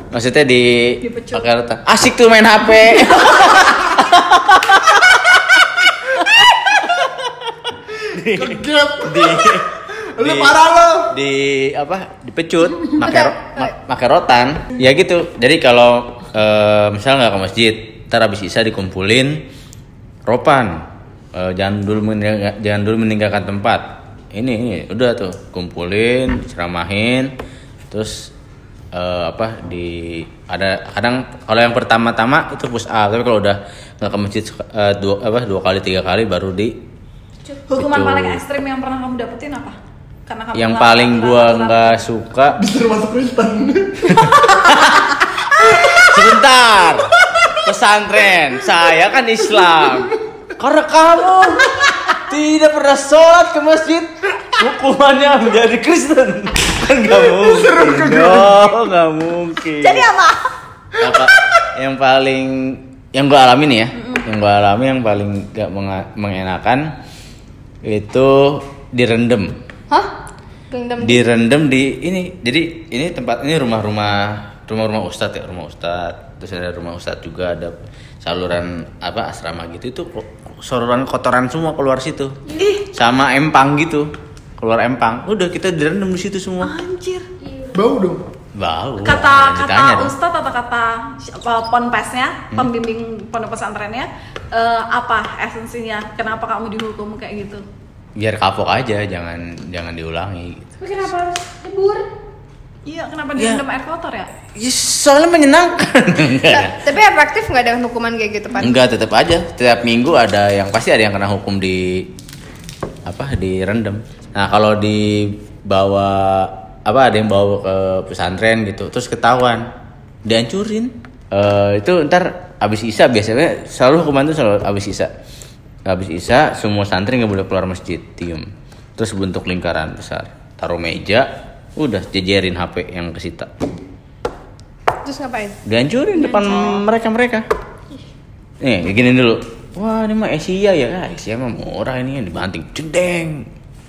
Maksudnya di pakai rotan. Asik tuh main HP. kegep di lu di- parah lo di apa? Dipecut, pakai ro- ma- pakai rotan. Ya gitu. Jadi kalau eh, misalnya nggak ke masjid, ntar habis isa dikumpulin ropan. Eh, jangan dulu meninggal- jangan dulu meninggalkan tempat. Ini, ini udah tuh kumpulin, ceramahin, terus eh, apa di ada kadang kalau yang pertama-tama itu push up tapi kalau udah nggak ke masjid sek- eh, dua apa dua kali tiga kali baru di Hukuman Itu. paling ekstrim yang pernah kamu dapetin apa? Karena kamu yang nggak- paling nggak- gua nggak- nggak suka disuruh masuk Kristen sebentar pesantren saya kan Islam karena kamu tidak pernah sholat ke masjid hukumannya menjadi Kristen kan nggak mungkin dong nggak mungkin jadi apa yang paling yang gua alamin ya yang gua alami yang paling gak menga- mengenakan itu direndam direndam di ini jadi ini tempat ini rumah-rumah rumah-rumah ustadz ya rumah ustadz terus ada rumah ustadz juga ada saluran apa asrama gitu itu ko- saluran kotoran semua keluar situ sama empang gitu keluar empang udah kita direndam di situ semua Anjir. bau dong bau Kata jangan kata Oh, ditanya dong. Hmm. ustadz atau kata si- apa, ponpesnya, pembimbing pondok pesantrennya eh, apa esensinya? Kenapa kamu dihukum kayak gitu? biar kapok aja jangan jangan diulangi gitu. kenapa harus nyebur? Iya, kenapa direndam air kotor ya? Ya, soalnya menyenangkan Enggak. Nah, Tapi efektif nggak ada hukuman kayak gitu pan? Enggak, tetap aja. Tiap minggu ada yang pasti ada yang kena hukum di apa? Di rendem. Nah, kalau dibawa apa ada yang bawa ke pesantren gitu, terus ketahuan, dihancurin. Eh, itu ntar abis isa biasanya selalu hukuman itu selalu abis isa. Abis isa semua santri nggak boleh keluar masjid, diem. Terus bentuk lingkaran besar, taruh meja, udah jejerin HP yang kesita. Terus ngapain? Dihancurin depan mereka-mereka. Nih, kayak gini dulu. Wah, ini mah Asia ya. Ah, Asia mah murah ini yang dibanting. Cendeng.